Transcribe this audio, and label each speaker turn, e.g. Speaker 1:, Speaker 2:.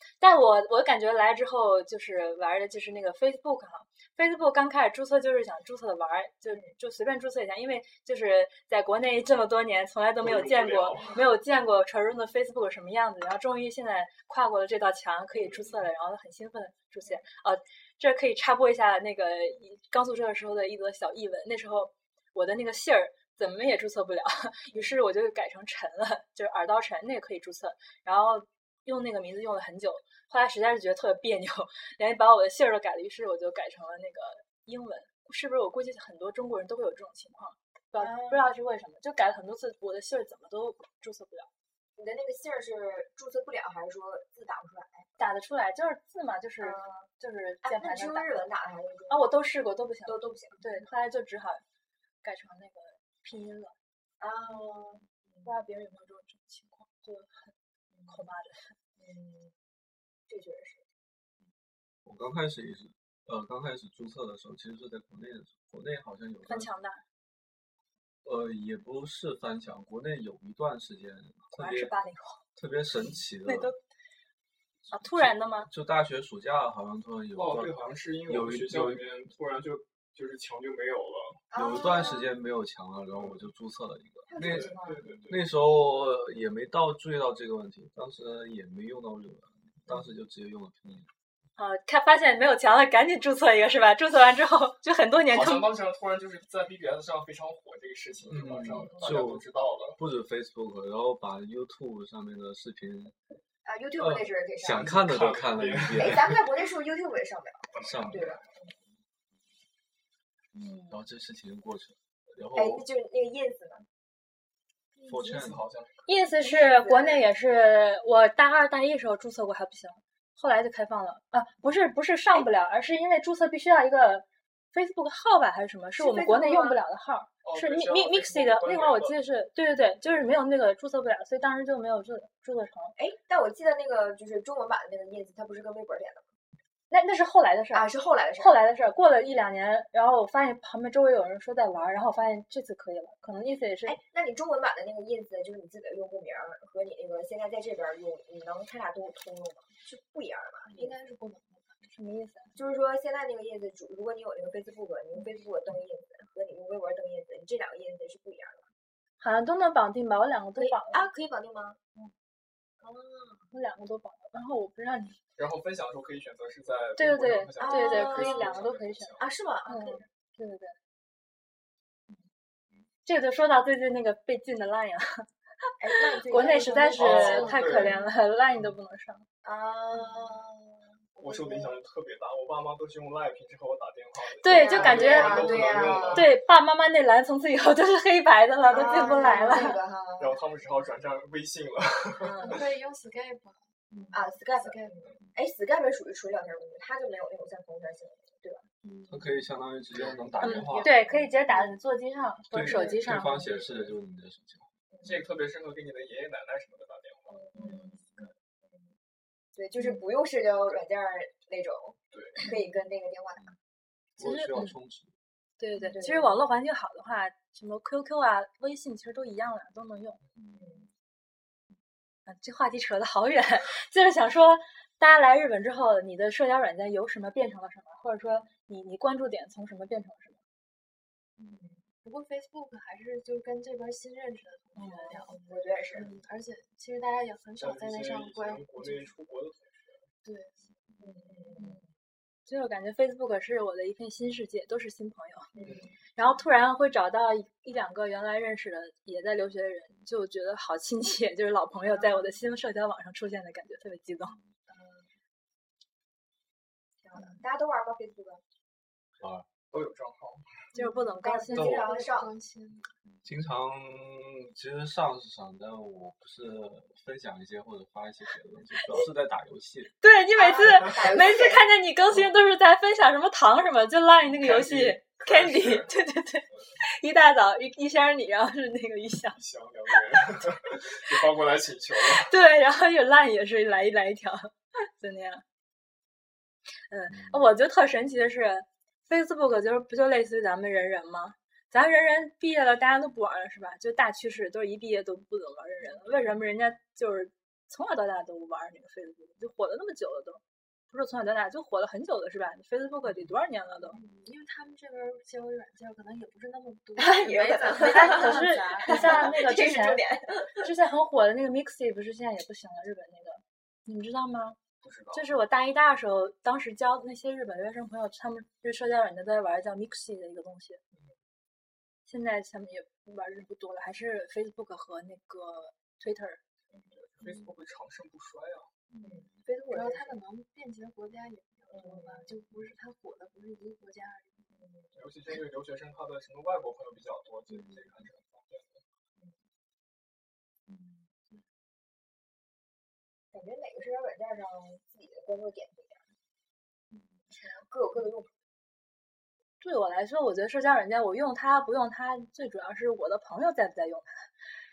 Speaker 1: 但我我感觉来之后就是玩的就是那个 Facebook 哈、Facebook 刚开始注册就是想注册的玩儿，就就随便注册一下，因为就是在国内这么多年从来都没有见过，没有见过传说中的 Facebook 什么样子，然后终于现在跨过了这道墙可以注册了，然后很兴奋的注册。哦、这可以插播一下那个一刚宿舍的时候的一则小译文，那时候我的那个姓儿。怎么也注册不了， 于是我就改成陈了，就是耳刀陈，那个可以注册。然后用那个名字用了很久，后来实在是觉得特别别扭，连把我的姓儿都改了，于是我就改成了那个英文。是不是我估计很多中国人都会有这种情况？不知道不
Speaker 2: 嗯
Speaker 1: 知道是为什么，就改了很多次，我的姓儿怎么都注册不了。
Speaker 2: 你的那个姓儿是注册不了，还是说字打不出来？
Speaker 1: 打得出来就是字嘛，就是、就是
Speaker 2: 哎
Speaker 1: 键
Speaker 2: 那
Speaker 1: 盘
Speaker 2: 你是
Speaker 1: 上
Speaker 2: 用
Speaker 1: 打
Speaker 2: 日文打的还是
Speaker 1: 啊，
Speaker 2: 说？
Speaker 1: 我都试过都不行，
Speaker 2: 都都不行嗯
Speaker 1: 对，后来就只好改成那个拼音了。嗯
Speaker 2: 啊，
Speaker 1: 不知道别人有没有这种情况，就很恐怕的。
Speaker 2: 嗯，这确实是。
Speaker 3: 我刚开始也是，呃，刚开始注册的时候，其实是在国内的时候，国内好像有
Speaker 1: 翻
Speaker 3: 段
Speaker 1: 墙的，
Speaker 3: 呃，也不是翻墙，国内有一段时间
Speaker 1: 果
Speaker 3: 特
Speaker 1: 然
Speaker 3: 别
Speaker 1: 是八零后，
Speaker 3: 特别神奇的
Speaker 1: 那，
Speaker 4: 嗯
Speaker 1: 都啊，突然的吗？
Speaker 3: 就大学暑假好像突然有一
Speaker 4: 哦，
Speaker 3: 段
Speaker 4: 对，好像是因为
Speaker 3: 有
Speaker 4: 我们
Speaker 3: 一
Speaker 4: 学校
Speaker 3: 有
Speaker 4: 里
Speaker 3: 一
Speaker 4: 面突然就就是墙就没有了。
Speaker 2: 啊
Speaker 3: 有一段时间没有墙了，然后我就注册了一个。那
Speaker 4: 对对对对，
Speaker 3: 那时候也没到注意到这个问题，当时也没用到日文，当时就直接用了拼音。
Speaker 1: 啊，看发现没有墙了，赶紧注册一个是吧？注册完之后就很多年
Speaker 4: 好
Speaker 1: 都
Speaker 4: 像当时突然就是在 BBS 上非常火这个事情，是吧？
Speaker 3: 嗯
Speaker 4: 上大家都
Speaker 3: 就
Speaker 4: 知道了。
Speaker 3: 不止 Facebook，然后把 YouTube 上面的视频
Speaker 2: 啊，YouTube 那是给上
Speaker 3: 呃想
Speaker 2: 的。
Speaker 3: 看的都
Speaker 4: 看
Speaker 3: 看
Speaker 4: 了
Speaker 3: 了一
Speaker 4: 一
Speaker 2: 哎，
Speaker 3: 遍，
Speaker 2: 咱们在国内是不是 YouTube 也上不了？
Speaker 3: 上面
Speaker 2: 对吧？
Speaker 1: 嗯
Speaker 3: 然后这事情就过去了。然后
Speaker 2: 哎，那就是那个 ins 呢？
Speaker 3: for
Speaker 4: 第一
Speaker 3: c h a
Speaker 4: 次
Speaker 3: n
Speaker 4: 好像
Speaker 1: 意思是国内也是我大二大一时候注册过还不行，后来就开放了啊，不是不是上不了，而是因为注册必须要一个 Facebook 号吧还是什么，是
Speaker 2: 是
Speaker 1: 我们国内
Speaker 2: Facebook
Speaker 1: 用
Speaker 2: 吗
Speaker 1: 不了的号儿，
Speaker 4: 哦
Speaker 1: 是
Speaker 4: 对
Speaker 1: Mi
Speaker 4: 是
Speaker 1: Mi
Speaker 4: 要
Speaker 1: Mixi
Speaker 4: Facebook
Speaker 1: 的，
Speaker 4: 关
Speaker 1: 那
Speaker 4: 联
Speaker 1: 会儿我
Speaker 4: 的
Speaker 1: 记得是对对对，就是没有那个注册不了，所以当时就没有注注册成。
Speaker 2: 哎，但我记得那个就是中文版的那个 ins，它不是跟微博连的吗？
Speaker 1: 那那是后来的事儿
Speaker 2: 啊，是后来的事儿。
Speaker 1: 后来的事儿，过了一两年，然后我发现旁边周围有人说在玩儿，然后我发现这次可以了，可能意思也是
Speaker 2: 哎，那你中文版的那个 ins 就是你自己的用户名儿和你那个现在在这边儿用，你能它俩都通用吗？是不一样吧？
Speaker 1: 应该是不能的，什么意思啊？
Speaker 2: 就是说现在那个 ins，主如果你有那个 Facebook，你用 Facebook 登 ins 和你用微博登 ins，你这两个 ins 是不一样的。
Speaker 1: 好像都能绑定吧，我两个都
Speaker 2: 可以
Speaker 1: 绑了，
Speaker 2: 啊，可以绑定吗？
Speaker 1: 我两个都绑了，然后我不让你，
Speaker 4: 然后分享的时候可以选择是在
Speaker 1: 对
Speaker 4: 微
Speaker 1: 对
Speaker 4: 博
Speaker 1: 对
Speaker 4: 上分
Speaker 1: 对
Speaker 4: 享
Speaker 1: 对
Speaker 2: 啊
Speaker 1: 可以两个都可以选，
Speaker 2: 啊，是吗？啊，
Speaker 1: 嗯
Speaker 2: 可以。，
Speaker 1: 对对对，这个就说到最近那个被禁的 Line 啊，
Speaker 2: 哎，那你最
Speaker 1: 国
Speaker 2: 近
Speaker 1: 内
Speaker 2: 有
Speaker 1: 实
Speaker 2: 什
Speaker 1: 在
Speaker 2: 么
Speaker 1: 是
Speaker 4: 哦
Speaker 2: 新
Speaker 1: 太
Speaker 4: 对
Speaker 1: 可怜了，Line
Speaker 2: 嗯
Speaker 1: 都不能上，
Speaker 2: 啊。
Speaker 4: 我受的影响就特别大，我爸妈都是用 Line 平时和我打电话的。
Speaker 1: 对
Speaker 4: 现
Speaker 1: 就
Speaker 4: 在
Speaker 1: 感
Speaker 4: 微
Speaker 1: 觉啊
Speaker 4: 博上都
Speaker 2: 对
Speaker 4: 不能
Speaker 2: 呀
Speaker 4: 用了
Speaker 1: 对，爸妈妈那栏从此以后都是黑白的
Speaker 2: 啊
Speaker 1: 了，都进不来了，
Speaker 2: 那个哈
Speaker 4: 然后他们只好转战微信了。
Speaker 5: 我可以用 Skype 吧
Speaker 2: 啊，Skype，
Speaker 5: ，Skype
Speaker 2: 哎，Skype 属于纯聊天工具，它就没有那种像朋友圈性质，对吧？
Speaker 3: 它可以相当于直接能打电话
Speaker 1: 嗯，，对，可以直接打在你座机上或者手机上
Speaker 3: 对，方显示的就是你的手机号。
Speaker 4: 这个特别适合给你的爷爷奶奶什么的打电话。
Speaker 1: 嗯
Speaker 2: 对，就是不用社交软件儿那种，可以跟那个电话打。
Speaker 1: 其
Speaker 3: 我
Speaker 1: 实
Speaker 3: 需要
Speaker 1: 嗯
Speaker 3: 充值。
Speaker 1: 对对对，
Speaker 2: 对
Speaker 1: 其实网络环境好的话，什么 QQ 啊、微信其实都一样了，都能用。
Speaker 2: 嗯
Speaker 1: 啊，这话题扯得好远，就是想说，大家来日本之后，你的社交软件由什么变成了什么，或者说你你关注点从什么变成了什么？
Speaker 5: 不过 Facebook 还是就跟这边新认识的同学聊，
Speaker 2: 我觉得也是，
Speaker 5: 嗯，而且其实大家也很少
Speaker 4: 像
Speaker 5: 在
Speaker 4: 一
Speaker 5: 那
Speaker 4: 些
Speaker 5: 上
Speaker 4: 以
Speaker 5: 关
Speaker 4: 前国
Speaker 5: 就
Speaker 4: 内
Speaker 5: 是
Speaker 4: 出国的同
Speaker 5: 对，
Speaker 4: 学，
Speaker 1: 所以我感觉 Facebook 是我的一片新世界，都是新朋
Speaker 2: 嗯
Speaker 1: 友。然后突然会找到一一两个原来认识的也在留学的人，就觉得好亲切，就是老朋友
Speaker 2: 嗯
Speaker 1: 在我的新社交网上出现的感觉，特别激动。
Speaker 2: 挺好的。大家都玩吗？Facebook？
Speaker 4: 都有账号。
Speaker 1: 就是不怎么更新，
Speaker 3: 那
Speaker 2: 经
Speaker 3: 我
Speaker 2: 常上。
Speaker 5: 关心
Speaker 3: 经常其实上是上，但我不是分享一些或者发一些别的东西，主要是在打游戏。
Speaker 1: 对你每次、
Speaker 2: 打游
Speaker 1: 每
Speaker 2: 戏，
Speaker 1: 次看见你更新都是在分享什么糖什么，就 Line 那个游戏 Candy，
Speaker 4: Candy
Speaker 1: 对对对，一大早一一箱你，然后是那个一箱，
Speaker 4: 一箱两个人 就发过来请求了。
Speaker 1: 对，然后有 Line 也是来一来一条，就那样。嗯，我觉得特神奇的是，Facebook 就是不就类似于咱们人人吗？咱人人毕业了，大家都不玩了是吧？就大趋势都是一毕业都不怎么玩人人了，为什么人家就是从小到大都玩那个 Facebook，就火了那么久了都，不是从小到大就火了很久了是吧？Facebook 得多少年了都？
Speaker 5: 因为他们这边儿交友软件儿可能也不是那么多
Speaker 2: 也
Speaker 5: 也没
Speaker 2: 有可
Speaker 5: 咱
Speaker 2: 能
Speaker 5: 们
Speaker 1: 哎，
Speaker 5: 那
Speaker 1: 可
Speaker 5: 么
Speaker 1: 是
Speaker 5: 杂
Speaker 1: 你像那个之
Speaker 2: 这是
Speaker 1: 前
Speaker 2: 重点。
Speaker 1: 之前很火的那个 Mixi 不是现在也不行了，日本那个，你们知道吗？
Speaker 4: 不知道。
Speaker 1: 就是我大一、大二时候，当时交那些日本留学生朋友，他们就是社交软件都在玩叫 Mixi 的一个东西。
Speaker 2: 嗯
Speaker 1: 现在他们也玩的人不多了，还是 Facebook 和那个 Twitter。嗯
Speaker 4: Facebook 长盛不衰啊，
Speaker 1: Facebook 也
Speaker 5: 然后它可能遍及的国家也比较多吧，就不是它火的不是一个国家而已。
Speaker 4: 尤其针对留学生，他的什么外国朋友比较多，这这个还是很方便的。
Speaker 2: 感觉每个社交软件上自己的关注点不一样，嗯各有各的用处。
Speaker 1: 对我来说，我觉得社交软件我用它不用它，最主要是我的朋友在不在用它。